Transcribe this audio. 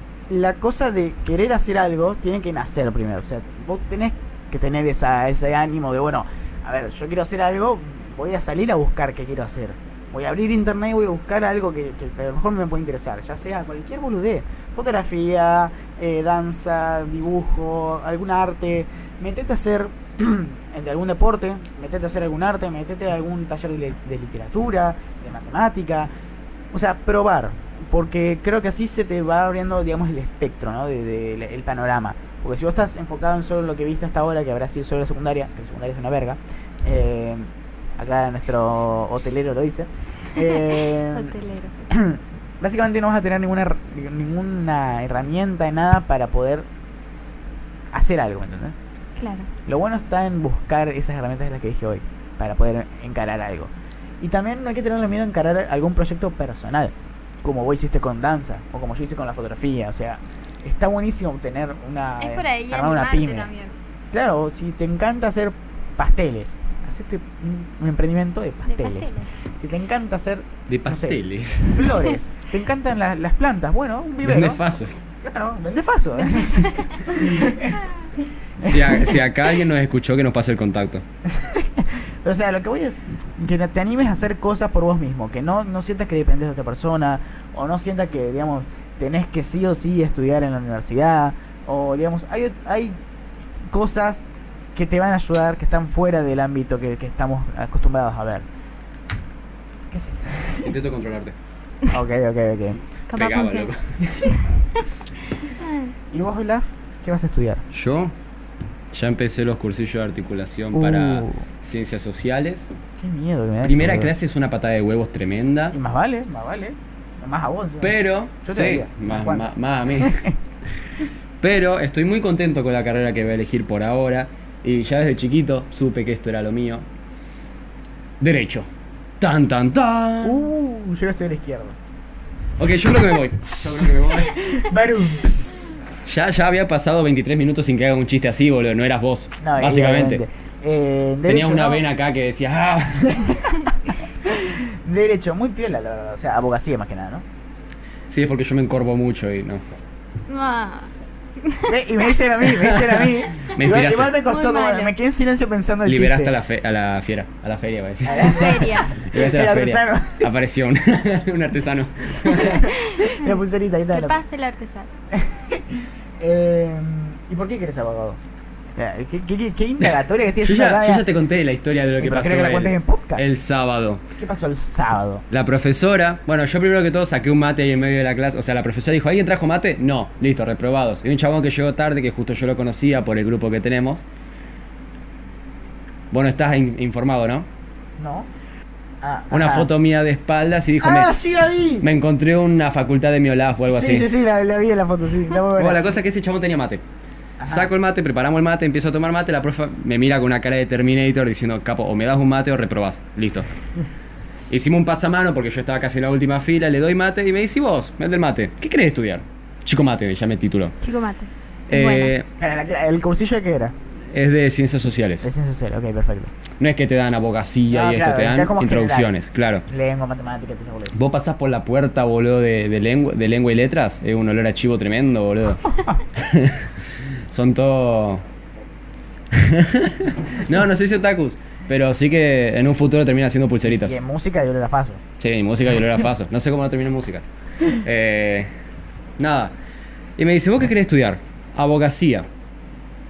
la cosa de querer hacer algo tiene que nacer primero. O sea, vos tenés que tener esa, ese ánimo de, bueno, a ver, yo quiero hacer algo, voy a salir a buscar qué quiero hacer. Voy a abrir internet y voy a buscar algo que, que a lo mejor me puede interesar, ya sea cualquier boludez. Fotografía, eh, danza, dibujo, algún arte. Metete a hacer entre algún deporte, metete a hacer algún arte, metete a algún taller de, li- de literatura, de matemática. O sea, probar. Porque creo que así se te va abriendo, digamos, el espectro, ¿no? De, de- el- el panorama. Porque si vos estás enfocado en solo lo que viste hasta ahora, que habrá sido solo la secundaria, que la secundaria es una verga, eh, acá nuestro hotelero lo dice, eh, hotelero. básicamente no vas a tener ninguna, her- ninguna herramienta, nada para poder hacer algo, ¿me ¿entendés? Claro. Lo bueno está en buscar esas herramientas de las que dije hoy para poder encarar algo. Y también no hay que tenerle miedo a encarar algún proyecto personal, como vos hiciste con danza o como yo hice con la fotografía. O sea, está buenísimo tener una. es por ahí armar una animarte pyme. también. Claro, si te encanta hacer pasteles, hacete un, un emprendimiento de de pasteles. pasteles. Si te encanta hacer De No sé. pasteles. flores, te encantan la- las plantas, bueno, un vivero. Vende faso. Claro, vende faso. Si, a- si acá alguien nos escuchó, que nos pase el contacto. o sea, lo que voy es que te animes a hacer cosas por vos mismo, que no, no sientas que dependes de otra persona, o no sientas que, digamos, tenés que sí o sí estudiar en la universidad, o digamos, hay, ot- hay cosas que te van a ayudar, que están fuera del ámbito que, que estamos acostumbrados a ver. ¿Qué es eso? Intento controlarte. Ok, ok, ok. Capaz Pegaba, funciona. loco. ¿Y vos, Olaf, qué vas a estudiar? Yo ya empecé los cursillos de articulación para Uh, ciencias sociales. qué miedo que me da Primera eso, boludo. clase es una patada de huevos tremenda. Y más vale, más vale. Más a vos. encima. Pero, Yo te sí, diría, más, Juan. más- más a mí. Pero estoy muy contento con la carrera que voy a elegir por ahora. Y ya desde chiquito supe que esto era lo mío. Derecho. Tan, tan, tan. Uh, yo estoy a la izquierda. Ok, yo creo que me voy. Yo creo que me voy. Barum. Ya, ya había pasado 23 minutos sin que haga un chiste así, boludo. No eras vos. No, básicamente. evidentemente. Eh, Tenías derecho, una no. vena acá que decías, ah. Derecho, muy piola, la verdad. O sea, abogacía más que nada, ¿no? Sí, es porque yo me encorvo mucho y no. Ah, Ve, Y me dicen a mí, me dicen a mí. Me igual, inspiraste. igual me costó, como- Muy malo. me quedé en silencio pensando el Liberaste a chiste. la, fe- a la fiera, a la feria, va a decir. en feria. Liberaste a la El feria. artesano. Apareció un, un artesano. La pulserita ahí está. Que la- pase el artesano. Eh, ¿Y por qué querés abogado? Eh, ¿Qué, qué, qué, qué indagatoria que Yo estoy haciendo ya, acá, yo ya. ya te conté la historia de lo que Pero pasó creo que la el- cuentes en podcast. el sábado. ¿Qué pasó el sábado? La profesora, bueno, yo primero que todo saqué un mate ahí en medio de la clase. O sea, la profesora dijo, ¿alguien trajo mate? No, listo, reprobados. Y un chabón que llegó tarde, que justo yo lo conocía por el grupo que tenemos. Bueno, estás in- informado, ¿no? ¿No? Ah, Una ajá. foto mía de espaldas y dijo, ¡Ah, me, sí la vi! me encontré una facultad de mi Olaf o algo sí, así. sí, sí, la, la vi en la foto, sí. La voy a ver. Bueno, la cosa es que ese chabón tenía mate. Ajá. Saco el mate, preparamos el mate, empiezo a tomar mate, la profe me mira con una cara de Terminator diciendo, capo, o me das un mate o reprobás. Listo. Hicimos un pasamano porque yo estaba casi en la última fila, le doy mate y me dice, "¿Y vos, el del mate, ¿qué querés estudiar? Chico mate, ya me tituló. Chico mate. Eh, Espera, la cla- ¿El cursillo que era? es de ciencias sociales. Es ciencia social, ok, perfecto. No es que te dan abogacía No, y claro, esto, te acá dan como general. introducciones, claro. Lengua, matemática, todo eso. Vos pasás por la puerta, boludo, de, de lengua, de lengua y letras. Es un olor a chivo tremendo, boludo. Son todo. no, no sé si otakus. Pero sí que en un futuro termina haciendo pulseritas. Y en música yo la faso. Sí, y música y olor a faso. No sé cómo no termina en música. Eh, nada. Y me dice, ¿vos qué querés estudiar? Abogacía.